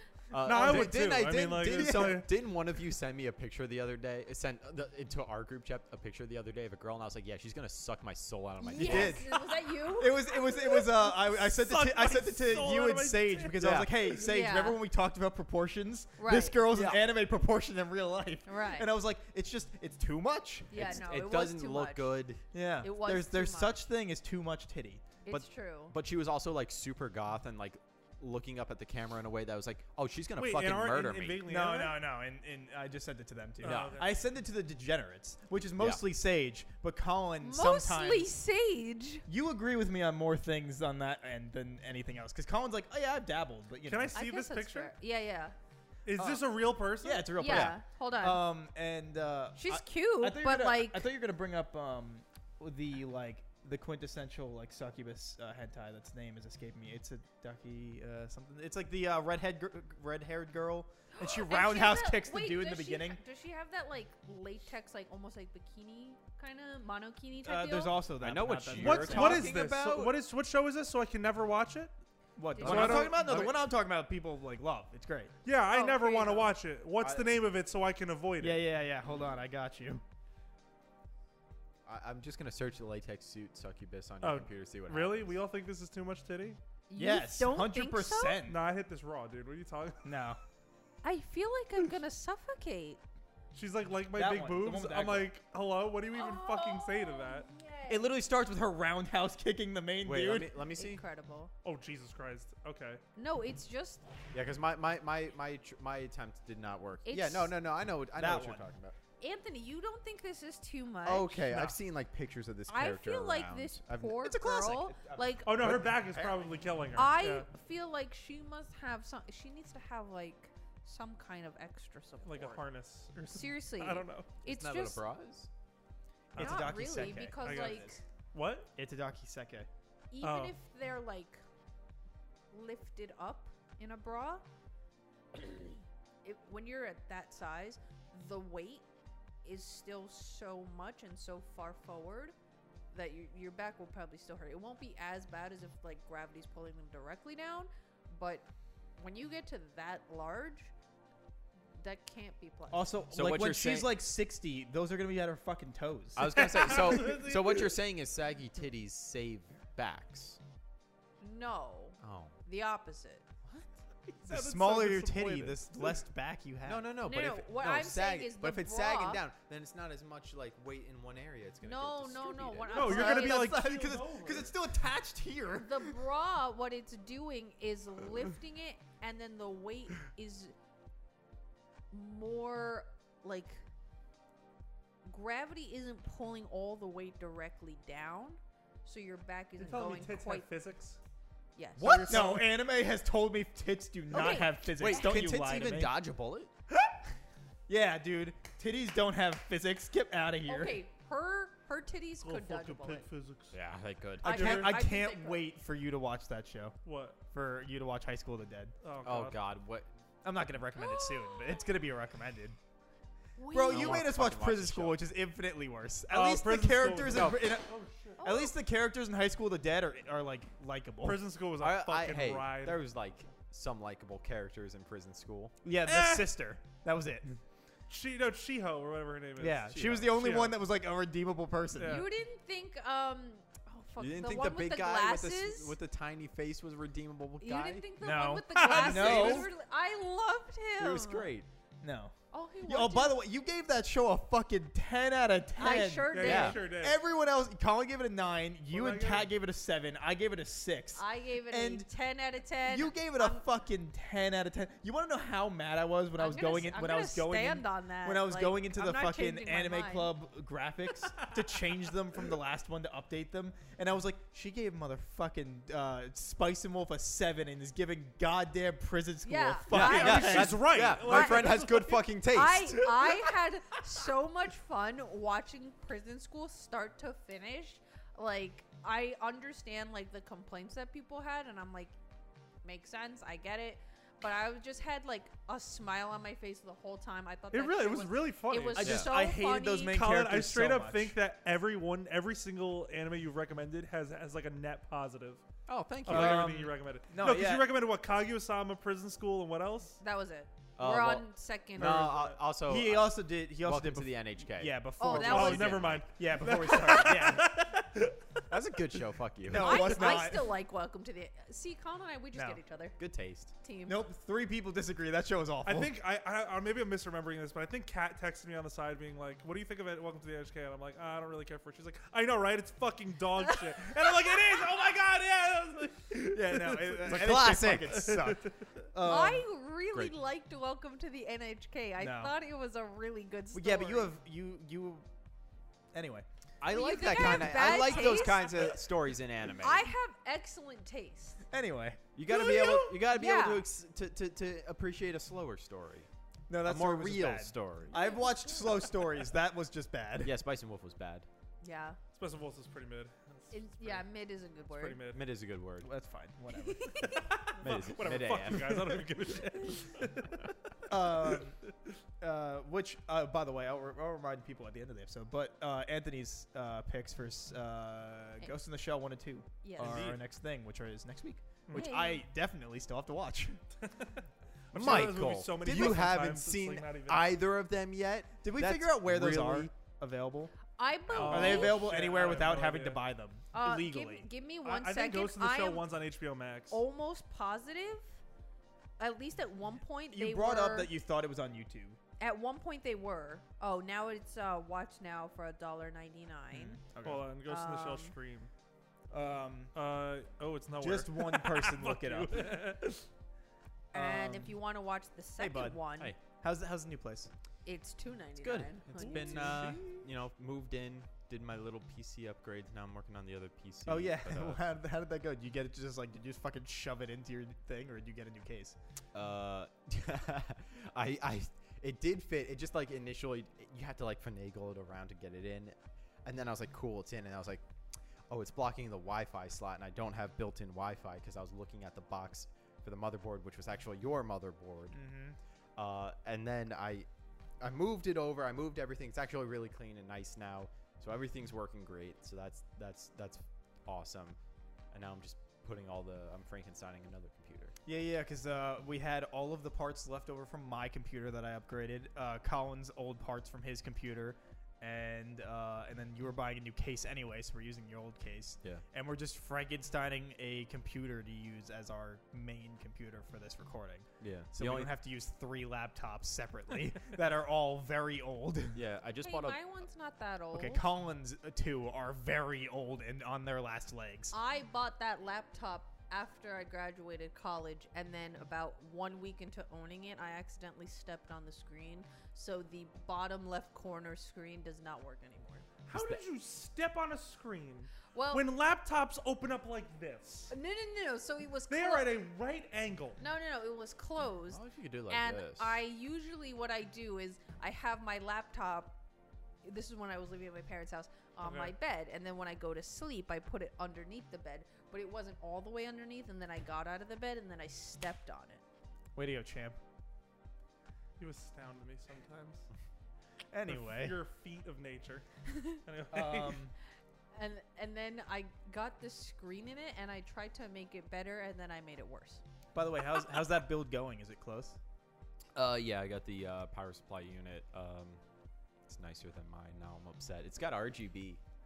Uh, No, I di- would didn't too. I, I mean, didn't, like, didn't, it's some- like- didn't one of you send me a picture the other day? Sent uh, the, into our group chat a picture the other day of a girl, and I was like, "Yeah, she's gonna suck my soul out of my." yes, dick." did. was that you? Oh It was, it was, it was. Uh, I, I sent it Suck to, I my sent it to soul you out and of my Sage dick. because I Yeah. was like, "Hey, Sage, Yeah. remember when we talked about proportions? This Right. girl's Yeah. an anime proportion in real life." Right. And I was like, "It's just, it's too much." yeah, It's- no, it, was doesn't too look much. good. Yeah. It was there's too there's much. such thing as too much titty. It's but- true. But she was also like super goth and like looking up at the camera in a way that was like, oh, she's gonna Wait, fucking and aren't murder in, me. in vaguely No, animate? no, no. And, and I just sent it to them too. Oh, okay. I send it to the degenerates, which is mostly Sage, but Colin Mostly sometimes. Sage. You agree with me on more things on that end than anything else, because Colin's like, oh yeah, I've dabbled, but you Can know, I see guess this that's picture? fair. Yeah, yeah. Is Uh, this a real person? yeah, it's a real yeah. Hold on. person. Um, and uh, She's I- cute, I thought you were but gonna- like, I thought you were gonna bring up um the like the quintessential like succubus uh, hentai that's name is escaping me. It's a ducky uh, something. It's like the uh, redhead gr- red haired girl, and she And she has roundhouse that- kicks the wait, dude in the does she ha- beginning. does she have that like latex, like almost like bikini kind of monokini type Uh, deal? there's also that. I know but what not that you're What's, what is talking this? So about- what is what show is this? So I can never watch it? What the So one I I'm don't- talking about? No, the wait. one I'm talking about. People like love. It's great. Yeah, I Oh, never there you want to go. watch it. What's I- the name of it so I can avoid it? Yeah, yeah, yeah. Hold on, I got you. I, I'm just gonna search the latex suit succubus on your Oh, computer, see what Really? happens. We all think this is too much titty? You yes, don't hundred think so? percent. No, I hit this raw, dude. What are you talking? No, I feel like I'm gonna suffocate. She's like, like my That big one, the one boobs. with the I'm ankle. like, hello. What do you even fucking say to that? Oh, it literally starts with her roundhouse kicking the main Wait, dude. let me, let me see. incredible. Oh Jesus Christ. Okay. No, it's just Yeah, because my my my my tr- my attempt did not work. yeah, It's- no, no, no. I know, what- I know That what you're one. talking about. Anthony. You don't think this is too much? Okay, No. I've seen like pictures of this I character. feel like around. this I've n- poor It's a classic. girl, like Oh no, her But- back is probably killing her. I Yeah. feel like she must have some. She needs to have like some kind of extra support. like a harness or something. Seriously, I don't know. It's Isn't that just what a bra is? It's not a really docu-seke. because I got like this. What? It's a docu-seke. even Oh. if they're like lifted up in a bra, it, when you're at that size, the weight is still so much and so far forward that your your back will probably still hurt. It won't be as bad as if like gravity's pulling them directly down, but when you get to that large, that can't be pleasant. Also, So like what when you're she's saying- like 60, those are gonna be at her fucking toes. I was gonna say. So, so what you're saying is saggy titties save backs. no, Oh. the opposite. the sounded so smaller your titty, disappointed. the s- less back you have. No, no, no. No, But no, if it, what no, I'm sag, saying is but the if it's sagging bra- down, then it's not as much like weight in one area. It's gonna No, get no, no, distributed. what I'm No, you're gonna be saying- like because keeled because over. it's still attached here. the bra what it's doing is lifting it and then the weight is more like gravity isn't pulling all the weight directly down so your back You're isn't telling me going tits quite have physics? yes What? No, anime has told me tits do not Okay. have physics. Wait, don't can you tits lie even to me. dodge a bullet? Yeah, dude, titties don't have physics. Get out of here. okay her her titties could dodge a bullet physics. Yeah, they could. I I can't. think- I I think can't they could. wait for you to watch that show. What? For you to watch High School of the Dead. Oh god. Oh God, what? I'm not gonna recommend it soon, but it's gonna be recommended. Bro, Wait. you don't made wanna us watch fucking watch Prison this School, show. which is infinitely worse. At Oh, least the Prison School characters was in, dope. in a- Oh shit. At least the characters in High School of the Dead are, are like likable. Prison School was a I, I, fucking hey, ride. there was like some likable characters in prison school. yeah, the Eh. sister. That was it. She no Chiho or whatever her name is. Yeah, She- she was the only yeah. one that was like a redeemable person. Yeah. you didn't think um oh fuck you didn't the think one the big with the guy glasses with the s- with the tiny face was a redeemable you guy? didn't think the No. one with the glasses No. was really- I loved him it was great. No. oh he oh, was by the way, you gave that show a fucking ten out of ten. I sure Yeah, did yeah, Yeah. sure did. Everyone else, Colin gave it a nine. You What and did I give Kat gave it a seven. I gave it a six. I gave it And a 10 out of 10. you gave it a fucking ten out of ten. You want to know how mad I was when i I'm was gonna going s- in I'm when I gonna was going in- stand on that. when I was Like, going into I'm the not fucking changing my anime mind. club graphics to change them from the last one to update them, and I was like, she gave motherfucking uh, Spice and Wolf a seven and is giving goddamn prison school Yeah, a fucking. I- Yeah, Yeah, she's that's- right. Yeah, my Like- friend has good fucking taste. I, I had so much fun watching prison school start to finish. Like I understand like the complaints that people had and I'm like makes sense. I get it. But I was- just had like a smile on my face the whole time. I thought It that really shit it was really funny. It was I so just- I hated funny. those main- Colin, I characters straight so up much. think that everyone, every single anime you've recommended has has like a net positive oh, thank you. of like Um, everything you recommended. no, No, because yeah. you recommended what Kaguya-sama, Prison School, and what else? That was it. Uh, We're well- on second. no, uh, also, he uh, also did. He also welcome did to before, the NHK. Yeah, before. that we oh, was- started. never mind. Yeah, before we started. Yeah. That's a good show. Fuck you. No, I, it was I not. still like Welcome to the. See, Colin and I, we just No. get each other. Good taste. Team. Nope, three people disagree. That show is awful. I think I, I, I maybe I'm misremembering this, but I think Kat texted me on the side being like, "What do you think of it? Welcome to the HK." And I'm like, "Ah, "I don't really care for it." She's like, "I know, right? It's fucking dog shit." And I'm like, "It is. Oh my god, yeah." yeah, no, it, uh, It's a NHK classic. Uh, fucking sucked. Um, I really great. liked Welcome to the NHK. I No. thought it was a really good story. yeah, but you have you you. Anyway, I You like think that I have kind of. I bad like those taste? kinds of stories in anime. I have excellent taste. anyway, you gotta Do be able. you? You gotta be able to, Yeah. ex- to, to to appreciate a slower story, no, that's a more real story. I've watched slow stories. That was just bad. yeah, Spice and Wolf was bad. Yeah. Special Wolves is pretty mid. It's, It, it's pretty, yeah, mid is a good it's pretty word. mid. Mid is a good word. that's fine. Whatever. Mid is, Whatever. mid fuck AF. you guys. I don't even give a shit. um, uh, which, uh, by the way, I'll, re- I'll remind people at the end of the episode. But uh, Anthony's uh, picks for s- uh, Hey. Ghost in the Shell one and two Yes. are our Indeed. next thing, which are, is next week. Uh, Which Hey. I definitely still have to watch. I've seen those movies Michael, so many you fucking haven't times, it's, seen like, not even- either of them yet. Did we That's figure out where those really- are available? I believe. Are are they Oh, available shit, I anywhere have without no having idea. to buy them uh, give- illegally? Give, me I, one I second. think Ghost in the I Shell am Oh, one's on HBO Max. almost positive. At least at one point they you brought were- up that you thought it was on YouTube. At one point they were. Oh, now it's uh, watch now for a dollar ninety nine. Mm, Okay. Hold on, Ghost in the Shell Um, stream. Um, Uh oh, it's nowhere. just one person Fuck look it up. you. And if Um, you want to watch the second bud. one, Hey, How's how's the new place? it's two ninety nine. it's good. It's been uh, you know moved in, did my little PC upgrades. Now I'm working on the other PC. Oh yeah, but, uh, how, how did that go? Did you get it just like did you just fucking shove it into your thing, or did you get a new case? Uh, I, I, it did fit. It just like initially, you had to like finagle it around to get it in, and then I was like, cool, it's in, and I was like, oh, it's blocking the Wi-Fi slot, and I don't have built-in Wi-Fi because I was looking at the box for the motherboard, which was actually your motherboard. Mm-hmm. Uh, and then I, I moved it over. I moved everything. It's actually really clean and nice now, so everything's working great. So that's that's that's awesome. And now I'm just putting all the I'm Frankensteining another computer. Yeah, yeah, because uh, we had all of the parts left over from my computer that I upgraded, uh, Colin's old parts from his computer, and uh, and then you were buying a new case anyway, so we're using your old case, Yeah. and we're just Frankensteining a computer to use as our main computer for this recording. Yeah. So we don't have to use three laptops separately that are all very old. Yeah, I just Hey, bought a. my one's not that old. Okay, Colin's uh, two are very old and on their last legs. I bought that laptop after I graduated college, and then about one week into owning it, I accidentally stepped on the screen, so the bottom left corner screen does not work anymore. How did you step on a screen Well, when laptops open up like this? no, no, no, no. So it was. They clo- are at a right angle. No, no, no. It was closed. if you could do like and I usually what I do is I have my laptop. This is when I was living at my parents' house on Okay. my bed, and then when I go to sleep, I put it underneath the bed, but it wasn't all the way underneath. And then I got out of the bed, and then I stepped on it. Way to go, champ. You astound me sometimes. Your- Anyway, your feet of nature. Anyway. uh, um, And and then I got this screen in it, and I tried to make it better, and then I made it worse. by the way, how's how's that build going? Is it close? Uh, yeah, I got the uh, power supply unit. Um, it's nicer than mine. Now I'm upset. It's got RGB.